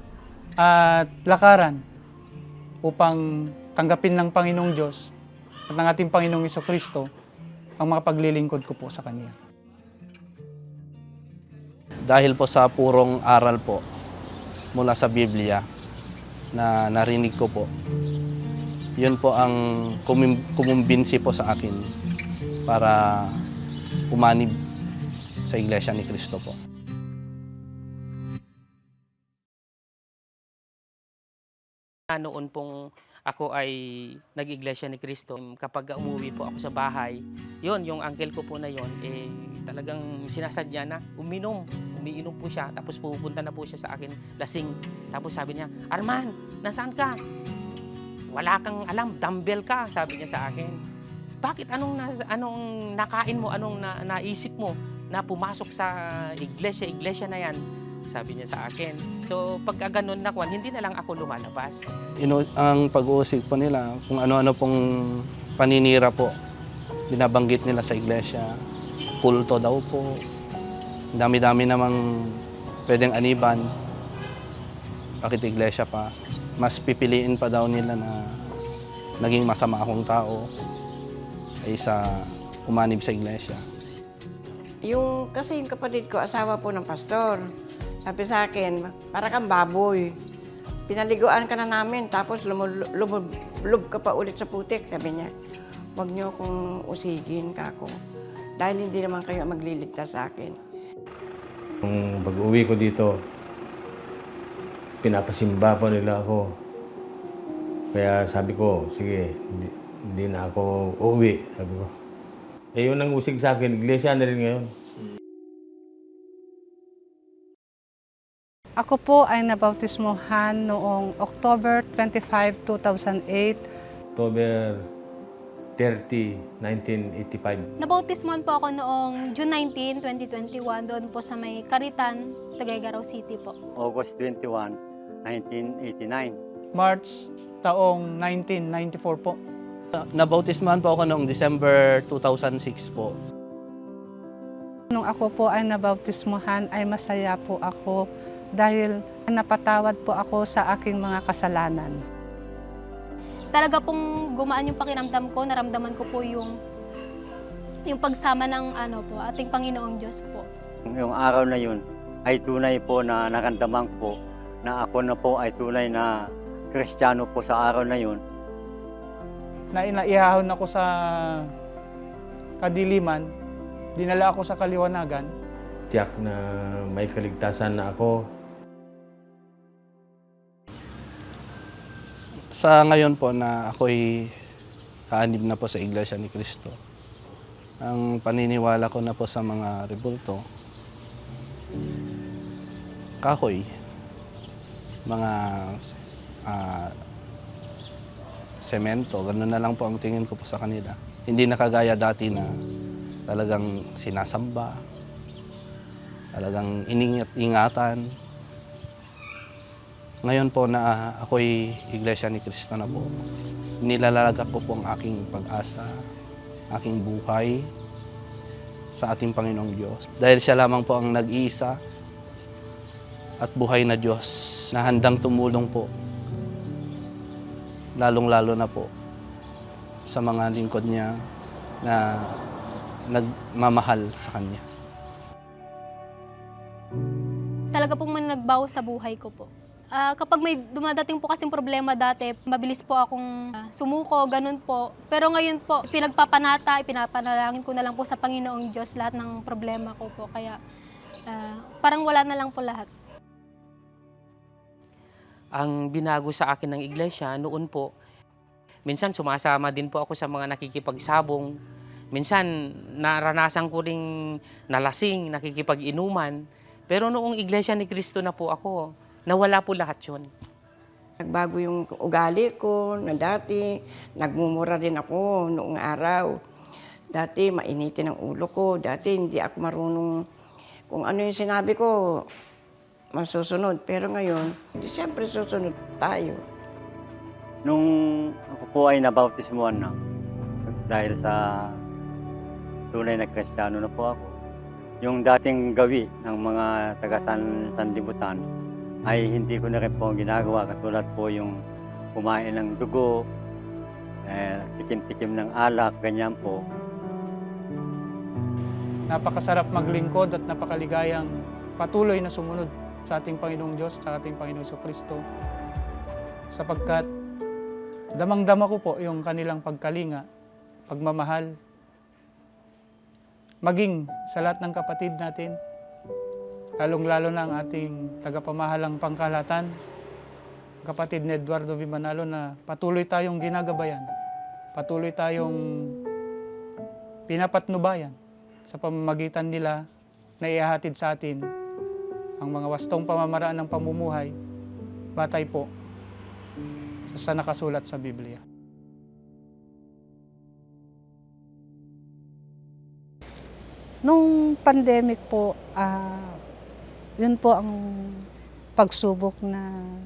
at lakaran upang tanggapin ng Panginoong Diyos at ng ating Panginoong Iso Kristo ang mga paglilingkod ko po sa Kanya. Dahil po sa purong aral po mula sa Biblia na narinig ko po, yun po ang kumim- kumumbinsi po sa akin para umanib sa Iglesia ni Cristo po. Noon pong ako ay nag-iglesia ni Cristo, kapag umuwi po ako sa bahay, yon yung uncle ko po na yon eh talagang sinasadya na uminom. Umiinom po siya, tapos pupunta na po siya sa akin lasing. Tapos sabi niya, Arman, nasaan ka? Wala kang alam, dumbbell ka, sabi niya sa akin. Bakit anong nas- anong nakain mo, anong na, naisip mo na pumasok sa iglesia, iglesia na yan? Sabi niya sa akin. So pagka ganun na kwan, hindi na lang ako lumalabas. Inu- ang pag-uusig po nila, kung ano-ano pong paninira po, binabanggit nila sa iglesia. Kulto daw po. Dami-dami namang pwedeng aniban. Bakit iglesia pa? Mas pipiliin pa daw nila na naging masama akong tao ay sa umanib sa iglesia. Yung, kasi yung kapatid ko, asawa po ng pastor. Sabi sa akin, para kang baboy. Pinaliguan ka na namin, tapos lumul- lumub- lub ka pa ulit sa putik. Sabi niya, huwag niyo akong usigin ka ako. Dahil hindi naman kayo magliligtas sa akin. Nung pag-uwi ko dito, pinapasimba pa nila ako. Kaya sabi ko, sige, hindi, hindi na ako uuwi. Sabi ko. Eh yun ang usig sa akin, iglesia na rin ngayon. Ako po ay nabautismohan noong October 25, 2008 October 30, 1985. Nabautismohan po ako noong June 19, 2021, doon po sa may Karitan, Tagaytay City po. August 21, 1989. March taong 1994 po. Nabautismahan po ako noong December 2006 po. Nung ako po ay nabautismohan ay masaya po ako dahil napatawad po ako sa aking mga kasalanan. Talaga pong gumaan yung pakiramdam ko, naramdaman ko po yung yung pagsama ng ano po, ating Panginoong Diyos po. Yung araw na yun ay tunay po na naramdaman ko na ako na po ay tunay na Kristiyano po sa araw na yun. Na inaihahon ako sa kadiliman, dinala ako sa kaliwanagan. Tiyak na may kaligtasan na ako. Sa ngayon po na ako'y kaanib na po sa Iglesia ni Cristo, ang paniniwala ko na po sa mga rebulto, kahoy, mga ah, semento. Ganun na lang po ang tingin ko po sa kanila. Hindi na kagaya dati na talagang sinasamba, talagang iningat-ingatan. Ngayon po na ako'y Iglesia ni Cristo na po, nilalagak ko po ang aking pag-asa, aking buhay sa ating Panginoong Diyos. Dahil siya lamang po ang nag-iisa at buhay na Diyos na handang tumulong po, lalong-lalo na po sa mga lingkod niya na nagmamahal sa Kanya. Talaga pong man nagbago sa buhay ko po. Ah, kapag may dumadating po kasing problema dati, mabilis po akong ah, sumuko, ganun po. Pero ngayon po, pinagpapanata, ipinapanalangin ko na lang po sa Panginoong Diyos lahat ng problema ko po. Kaya ah, parang wala na lang po lahat. Ang binago sa akin ng iglesia noon po, minsan sumasama din po ako sa mga nakikipagsabong. Minsan naranasan ko ring nalasing, nakikipag-inuman. Pero noong iglesia ni Kristo na po ako, nawala po lahat yun. Nagbago yung ugali ko na dati, nagmumura din ako noong araw. Dati mainitin ang ulo ko, dati hindi ako marunong kung ano yung sinabi ko, masusunod. Pero ngayon, di siyempre susunod tayo. Nung ako po ay nabautismuhan na, dahil sa tunay na kristyano na po ako, yung dating gawi ng mga taga San, Sandibutan ay hindi ko na rin po ginagawa katulad po yung kumain ng dugo, eh, tikim-tikim ng alak, ganyan po. Napakasarap maglingkod at napakaligayang patuloy na sumunod sa ating Panginoong Diyos, sa ating Panginoong Hesus Kristo. Sapagkat damang-dama ko po yung kanilang pagkalinga, pagmamahal, maging sa lahat ng kapatid natin, lalong-lalo na ang ating tagapamahalang pangkalatan, kapatid ni Eduardo V. Manalo na patuloy tayong ginagabayan, patuloy tayong pinapatnubayan sa pamamagitan nila na ihahatid sa atin ang mga wastong pamamaraan ng pamumuhay batay po sa, nakasulat sa Biblia. Nung pandemic po, ah, yun po ang pagsubok na